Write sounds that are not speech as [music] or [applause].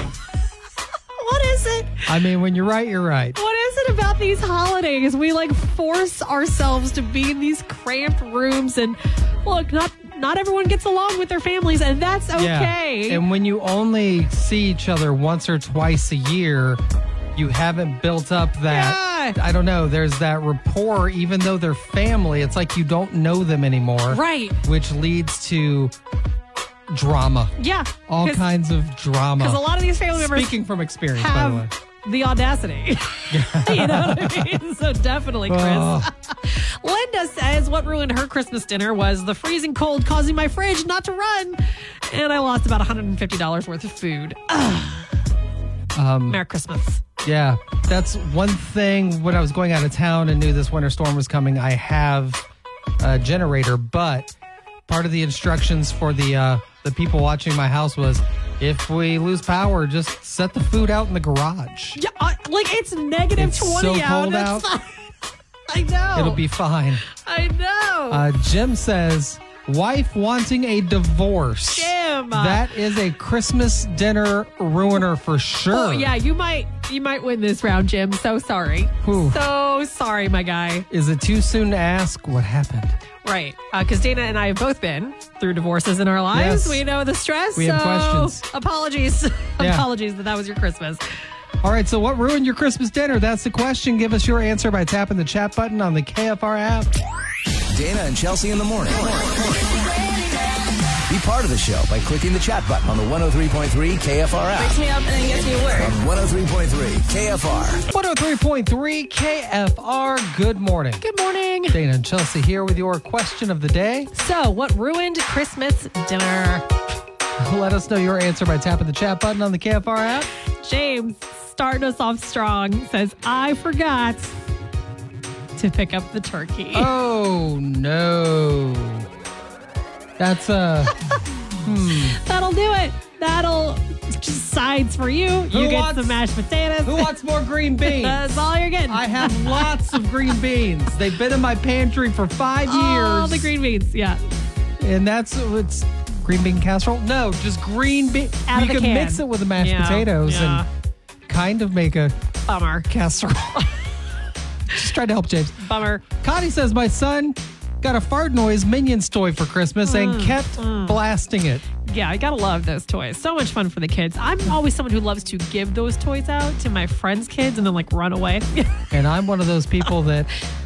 What is it? I mean, when you're right, you're right. What is it about these holidays? We like force ourselves to be in these cramped rooms and look, not not everyone gets along with their families and that's okay. And when you only see each other once or twice a year, you haven't built up that. Yeah. I don't know. There's that rapport, even though they're family. It's like you don't know them anymore. Right. Which leads to drama. yeah. All Cause- kinds of drama. Because a lot of these family members Speaking from experience, by the way. have the audacity. [laughs] you know what I mean? So definitely, Chris. Oh. Linda says what ruined her Christmas dinner was the freezing cold causing my fridge not to run. And I lost about $150 worth [sighs] of food. Um, Merry Christmas. Yeah, that's one thing. When I was going out of town and knew this winter storm was coming, I have a generator, but part of the instructions for the uh, the people watching my house was, if we lose power, just set the food out in the garage. Yeah, uh, like it's negative It's 20 so out. cold It's out. fine. [laughs] I know. It'll be fine. I know. Uh, Jim says, wife wanting a divorce. Jim. That is a Christmas dinner ruiner for sure. oh yeah, you might you might win this round, Jim. So sorry. Whew. So sorry, my guy. Is it too soon to ask what happened? Right. Because Dana and I have both been through divorces in our lives. Yes. We know the stress. We have so questions. Apologies. [laughs] Yeah. apologies that that was your Christmas. All right, so what ruined your Christmas dinner? That's the question. Give us your answer by tapping the chat button on the KFR app. Dana and Chelsea in the morning. Be part of the show by clicking the chat button on the 103.3 KFR app. me up and then gets me On work. 103.3 KFR. 103.3 KFR. Good morning. Good morning. Dana and Chelsea here with your question of the day. So, what ruined Christmas dinner? Let us know your answer by tapping the chat button on the KFR app. James, starting us off strong, says, I forgot to pick up the turkey. Oh no. That's [laughs] uh That'll do it. That'll just sides for you. you get wants- some mashed potatoes. who [laughs] wants more green beans? That's all you're getting. I have lots of green beans. They've been in my pantry for five all years. the green beans. Yeah. And that's it's green bean casserole. No, just green bean. Out you of the can can. mix it with the mashed Yeah, potatoes yeah. and kind of make a Bummer. casserole. just trying to help James. [laughs] Bummer. Connie says my son got a fart noise minions toy for Christmas Mm, and kept blasting it. Yeah, I gotta love those toys. So much fun for the kids. I'm always someone who loves to give those toys out to my friends' kids and then like run away. [laughs] And I'm one of those people that